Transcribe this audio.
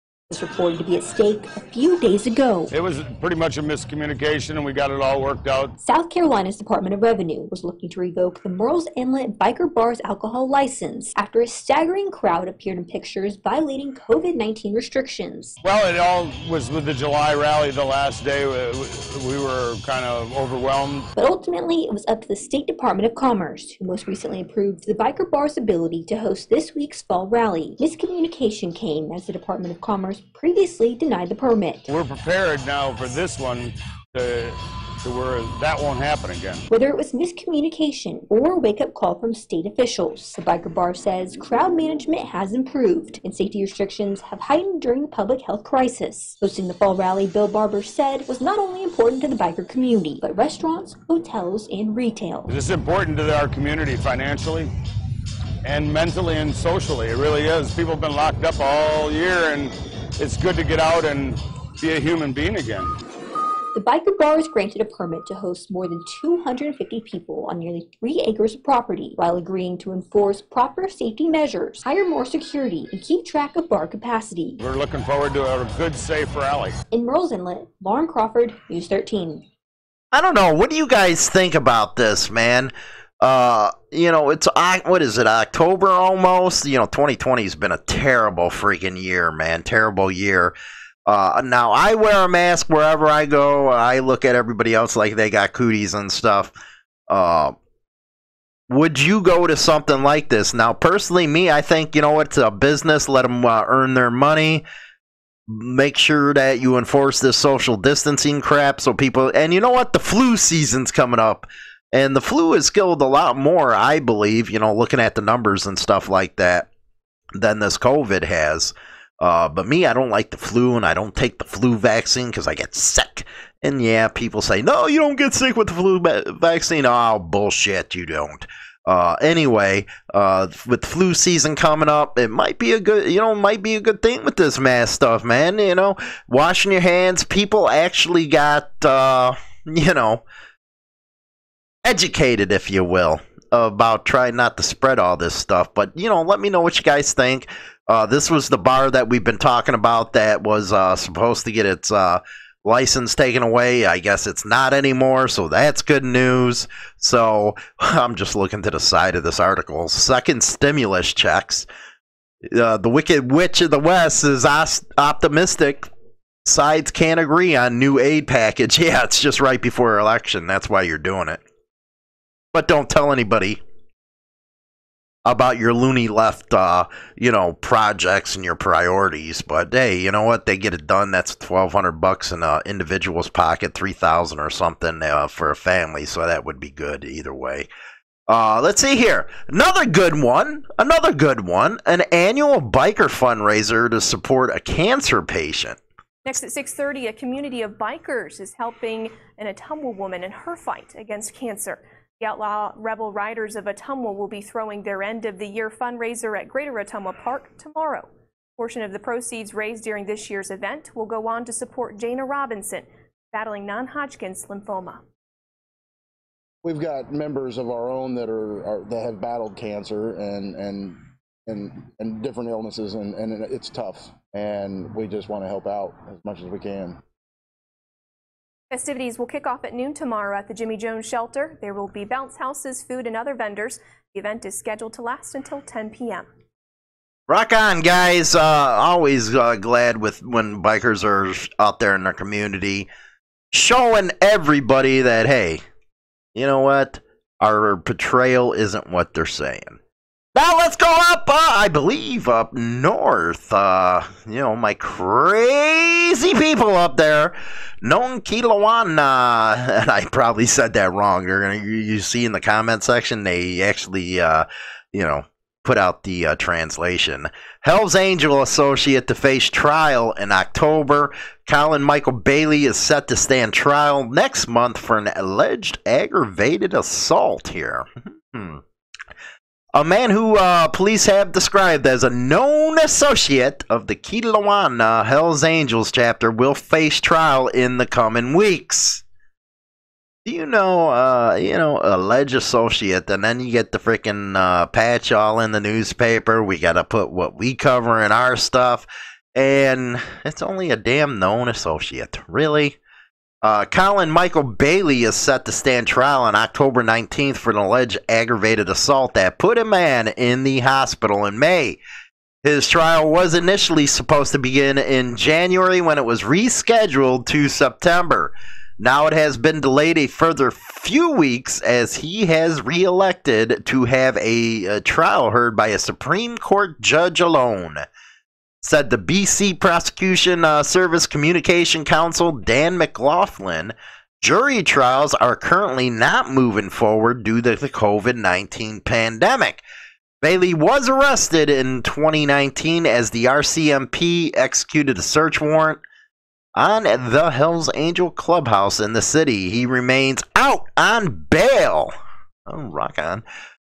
was reported to be at stake a few days ago. It was pretty much a miscommunication, and we got it all worked out. South Carolina's Department of Revenue was looking to revoke the Murrells Inlet Biker Bar's alcohol license after a staggering crowd appeared in pictures violating COVID 19 restrictions. Well, it all was with the July rally the last day. We were kind of overwhelmed. But ultimately, it was up to the State Department of Commerce, who most recently approved the Biker Bar's ability to host this week's fall rally. Miscommunication came as the Department of Commerce previously denied the permit. We're prepared now for this one to, to where that won't happen again. Whether it was miscommunication or a wake up call from state officials, the biker bar says crowd management has improved and safety restrictions have heightened during the public health crisis. Hosting the fall rally, Bill Barber said was not only important to the biker community, but restaurants, hotels, and retail. This is important to our community financially and mentally and socially. It really is. People have been locked up all year, and it's good to get out and be a human being again. The biker bar is granted a permit to host more than 250 people on nearly three acres of property while agreeing to enforce proper safety measures, hire more security, and keep track of bar capacity. We're looking forward to a good, safe rally. In Murrells Inlet, Lauren Crawford, News 13. I don't know. What do you guys think about this, man? Uh, you know, it's what is it? October almost. You know, 2020 has been a terrible freaking year, man. Terrible year. Uh, now I wear a mask wherever I go. I look at everybody else like they got cooties and stuff. Uh, would you go to something like this? Now, personally, me, I think you know it's a business. Let them uh, earn their money. Make sure that you enforce this social distancing crap so people. And you know what? The flu season's coming up. And the flu has killed a lot more, I believe, you know, looking at the numbers and stuff like that, than this COVID has. Uh, but me, I don't like the flu, and I don't take the flu vaccine because I get sick. And yeah, people say, no, you don't get sick with the flu ba- vaccine. Oh, bullshit, you don't. Uh, anyway, uh, with flu season coming up, it might be a good, you know, might be a good thing with this mask stuff, man. You know, washing your hands. People actually got, uh, you know, educated, if you will, about trying not to spread all this stuff. But, you know, let me know what you guys think. Uh, this was the bar that we've been talking about that was uh, supposed to get its uh, license taken away. I guess it's not anymore, so that's good news. So I'm just looking to the side of this article. Second stimulus checks. Uh, the Wicked Witch of the West is optimistic. Sides can't agree on new aid package. Yeah, it's just right before election. That's why you're doing it. But don't tell anybody about your loony left, uh, you know, projects and your priorities. But hey, you know what? They get it done. That's twelve hundred bucks in an individual's pocket, three thousand or something uh, for a family. So that would be good either way. Uh, let's see here. Another good one. Another good one. An annual biker fundraiser to support a cancer patient. Next at 6:30, a community of bikers is helping an Ottumwa woman in her fight against cancer. The Outlaw Rebel Riders of Ottumwa will be throwing their end of the year fundraiser at Greater Ottumwa Park tomorrow. A portion of the proceeds raised during this year's event will go on to support Jana Robinson, battling non Hodgkin's lymphoma. We've got members of our own that are, are that have battled cancer and and and and different illnesses and, and it's tough and we just want to help out as much as we can. Festivities will kick off at noon tomorrow at the Jimmy Jones Shelter. There will be bounce houses, food, and other vendors. The event is scheduled to last until 10 p.m. Rock on, guys! Uh, always uh, glad with when bikers are out there in the community, showing everybody that hey, you know what, our portrayal isn't what they're saying. Now let's go up, uh, I believe, up north. Uh, you know, my crazy people up there, Nonkilawana, and I probably said that wrong. They're gonna, you see in the comment section, they actually, uh, you know, put out the uh, translation. Hell's Angel associate to face trial in October. Colin Michael Bailey is set to stand trial next month for an alleged aggravated assault here. A man who uh, police have described as a known associate of the Kilawana Hells Angels chapter will face trial in the coming weeks. Do you know, uh, you know, alleged associate, and then you get the freaking uh, patch all in the newspaper. We got to put what we cover in our stuff, and it's only a damn known associate. Really? Uh, Colin Michael Bailey is set to stand trial on October 19th for an alleged aggravated assault that put a man in the hospital in May. His trial was initially supposed to begin in January when it was rescheduled to September. Now it has been delayed a further few weeks as he has reelected to have a, a trial heard by a Supreme Court judge alone said the BC Prosecution uh, Service Communication Counsel Dan McLaughlin. Jury trials are currently not moving forward due to the COVID 19 pandemic. Bailey was arrested in 2019 as the RCMP executed a search warrant on the Hells Angel Clubhouse in the city. He remains out on bail. Oh, rock on.